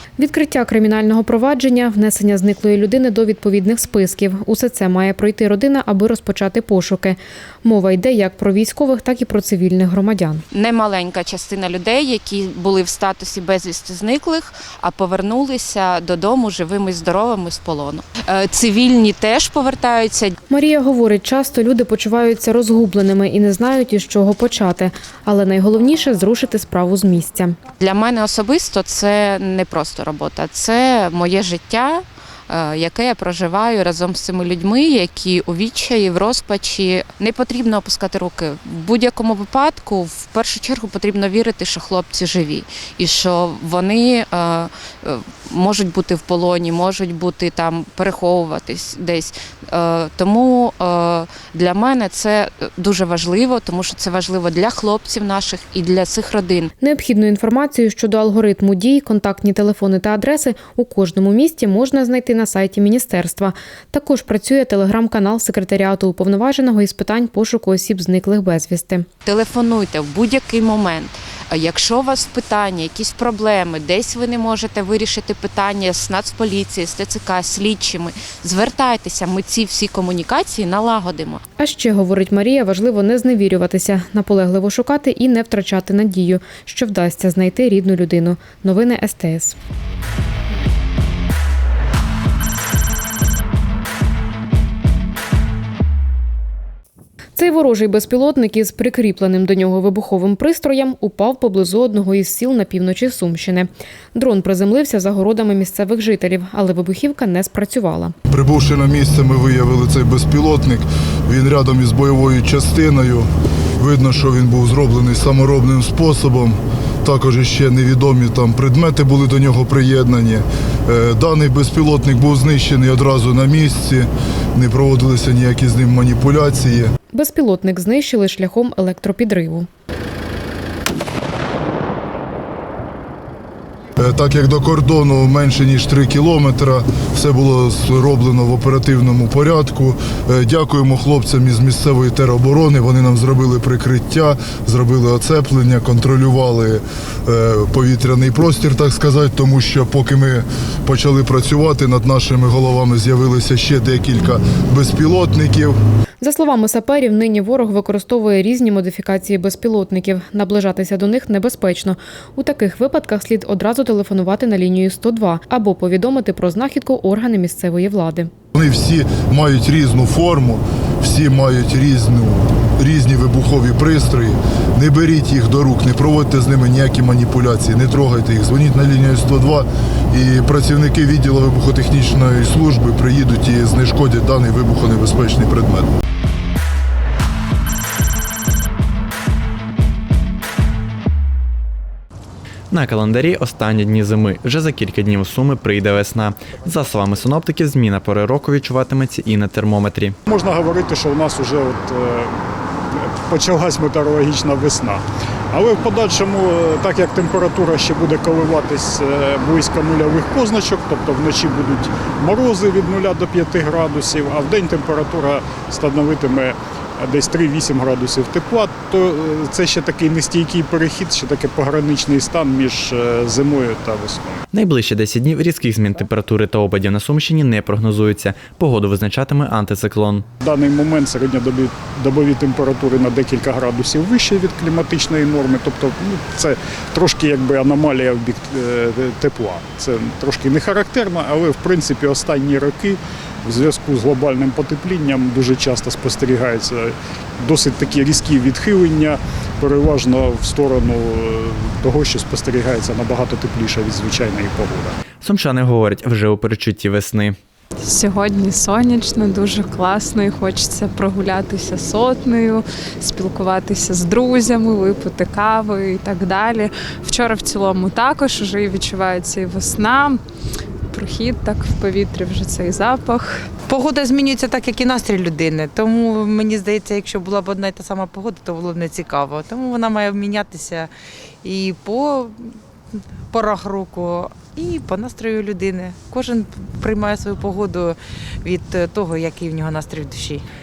Відкриття кримінального провадження, внесення зниклої людини до відповідних списків. Усе це має пройти родина, аби розпочати пошуки. Мова йде як про військових, так і про цивільних громадян. немаленька частина людей, які були в статусі безвісти зниклих, а повернулися додому живими і здоровими з полону. Е, Цивільні теж повертаються. Марія говорить, часто люди почуваються розгубленими і не знають, із чого почати. Але найголовніше зрушити справу з місця. Для мене особисто це не просто робота, це моє життя. Е, Яке я проживаю разом з цими людьми, які у відчаї, в розпачі не потрібно опускати руки. В будь-якому випадку, в першу чергу, потрібно вірити, що хлопці живі, і що вони е, е, можуть бути в полоні, можуть бути там переховуватись десь. Тому для мене це дуже важливо, тому що це важливо для хлопців наших і для цих родин. Необхідну інформацію щодо алгоритму дій, контактні телефони та адреси у кожному місті можна знайти на сайті міністерства. Також працює телеграм-канал секретаріату уповноваженого із питань пошуку осіб зниклих безвісти. Телефонуйте в будь-який момент. Якщо у вас питання, якісь проблеми, десь ви не можете вирішити питання з Нацполіцією, з ТЦК, слідчими, звертайтеся. Ми ці всі комунікації налагодимо. А ще говорить Марія, важливо не зневірюватися, наполегливо шукати і не втрачати надію, що вдасться знайти рідну людину. Новини СТС. Цей ворожий безпілотник із прикріпленим до нього вибуховим пристроєм упав поблизу одного із сіл на півночі Сумщини. Дрон приземлився за городами місцевих жителів, але вибухівка не спрацювала. Прибувши на місце, ми виявили цей безпілотник. Він рядом із бойовою частиною. Видно, що він був зроблений саморобним способом. Також ще невідомі там предмети були до нього приєднані. Е, Даний безпілотник був знищений одразу на місці, не проводилися ніякі з ним маніпуляції. Безпілотник знищили шляхом електропідриву. Так як до кордону менше ніж 3 кілометри, все було зроблено в оперативному порядку. Е, Дякуємо хлопцям із місцевої тероборони. Вони нам зробили прикриття, зробили оцеплення, контролювали е, повітряний простір, так сказати, тому що поки ми почали працювати, над нашими головами з'явилися ще декілька безпілотників. За словами саперів, нині ворог використовує різні модифікації безпілотників. Наближатися до них небезпечно. У таких випадках слід одразу телефонувати на лінію 102 або повідомити про знахідку органи місцевої влади. Вони всі мають різну форму, всі мають різну, різні вибухові пристрої. Не беріть їх до рук, не проводьте з ними ніякі маніпуляції, не трогайте їх. Дзвоніть на лінію 102 і працівники відділу вибухотехнічної служби приїдуть і знешкодять даний вибухонебезпечний предмет. На календарі останні дні зими. Вже за кілька днів суми прийде весна. За словами синоптиків, зміна пори року відчуватиметься і на термометрі. Можна говорити, що у нас вже от, е, почалась метеорологічна весна. Але в подальшому, е, так як температура ще буде коливатись е, близько нульових позначок, тобто вночі будуть морози від 0 до 5 градусів, а в день температура становитиме десь 3-8 градусів тепла, то е, це ще такий нестійкий перехід, ще таке пограничний стан між е, зимою та весною. Найближчі 10 днів різких змін температури та опадів на Сумщині не прогнозується. Погоду визначатиме антициклон. В даний момент середньодобові добові температури на декілька градусів вище від кліматичної норми. Тобто ну, це трошки якби аномалія в бік е, тепла. Це трошки не характерно, але в принципі останні роки в зв'язку з глобальним потеплінням дуже часто спостерігаються досить такі різкі відхилення, переважно в сторону е, того, що спостерігається набагато тепліша від звичайної погоди. Сумчани говорять вже у перечутті весни. Сьогодні сонячно, дуже класно і хочеться прогулятися сотнею, спілкуватися з друзями, випити кави і так далі. Вчора в цілому також вже і відчувається і весна, прохід так в повітрі, вже цей запах. Погода змінюється так, як і настрій людини. Тому мені здається, якщо була б одна і та сама погода, то було б не цікаво. Тому вона має мінятися і по порах року, і по настрою людини. Кожен приймає свою погоду від того, який в нього настрій в душі.